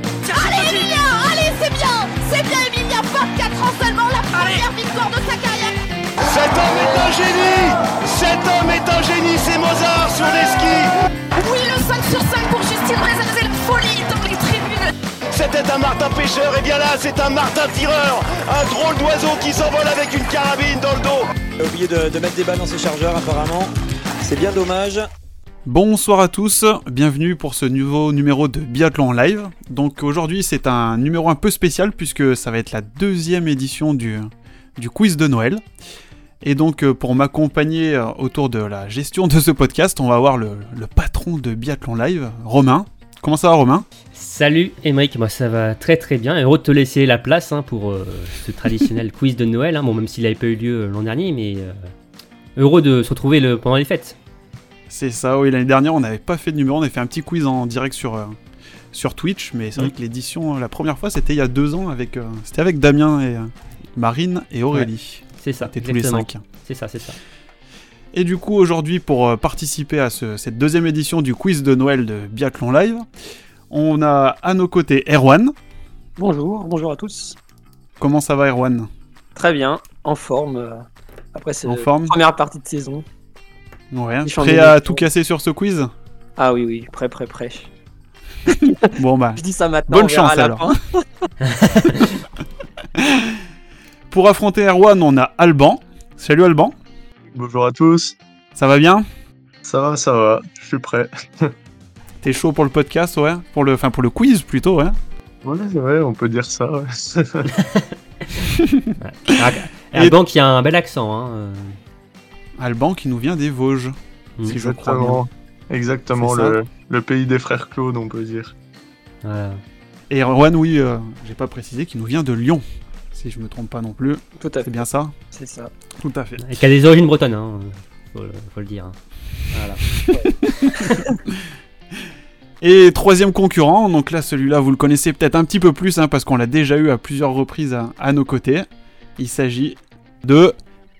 Allez Emilia Allez c'est bien C'est bien Emilia 24 ans seulement la première victoire de sa carrière Cet homme est un génie Cet homme est un génie, c'est Mozart sur les skis Oui le 5 sur 5 pour Justine Brezal, c'est la folie dans les tribunes C'était un Martin pêcheur, et bien là c'est un Martin tireur Un drôle d'oiseau qui s'envole avec une carabine dans le dos a oublié de, de mettre des balles dans ses chargeurs apparemment. C'est bien dommage. Bonsoir à tous, bienvenue pour ce nouveau numéro de Biathlon en live. Donc aujourd'hui c'est un numéro un peu spécial puisque ça va être la deuxième édition du, du quiz de Noël. Et donc euh, pour m'accompagner euh, autour de la gestion de ce podcast, on va avoir le, le patron de Biathlon live, Romain. Comment ça va Romain Salut Émeric, moi ça va très très bien. Heureux de te laisser la place hein, pour euh, ce traditionnel quiz de Noël. hein. Bon, même s'il n'avait pas eu lieu euh, l'an dernier, mais euh, heureux de se retrouver le, pendant les fêtes. C'est ça, oui, l'année dernière on n'avait pas fait de numéro, on avait fait un petit quiz en direct sur, euh, sur Twitch, mais c'est vrai Mm. que l'édition, euh, la première fois c'était il y a deux ans, avec, euh, c'était avec Damien et euh, Marine et Aurélie. C'est ça. C'était tous les exactement. cinq. C'est ça, c'est ça. Et du coup, aujourd'hui, pour euh, participer à ce- cette deuxième édition du quiz de Noël de Biathlon Live, on a à nos côtés Erwan. Bonjour, bonjour à tous. Comment ça va, Erwan Très bien, en forme. euh, Après cette En forme première partie de saison. Ouais. Il change Prêt de à métro. tout casser sur ce quiz Ah oui, oui, prêt, prêt, prêt. Bon, bah, Je dis ça maintenant. Bonne on verra chance, à la alors. fin. pour affronter Erwan, on a Alban. Salut, Alban. Bonjour à tous, Ça va bien ça va, ça va, je suis prêt. T'es chaud pour le podcast, ouais Pour le, enfin, pour le quiz plutôt, hein? ouais. Ouais, ouais, on peut dire ça. ouais. Et- Et qui a un bel accent. hein, euh, Alban qui nous vient des Vosges. Mm. Si je crois bien. Exactement, exactement C'est ça. le, le pays des frères Claude, on peut dire. voilà. Et Erwan, oui, euh, j'ai pas précisé, qui nous vient de Lyon. Si je me trompe pas non plus. Tout à C'est fait, bien ça c'est ça. Tout à fait. Et qui a des origines bretonnes, hein, faut, le, faut le dire. hein. Voilà. Et troisième concurrent, donc là celui-là vous le connaissez peut-être un petit peu plus hein, parce qu'on l'a déjà eu à plusieurs reprises à, à nos côtés. Il s'agit de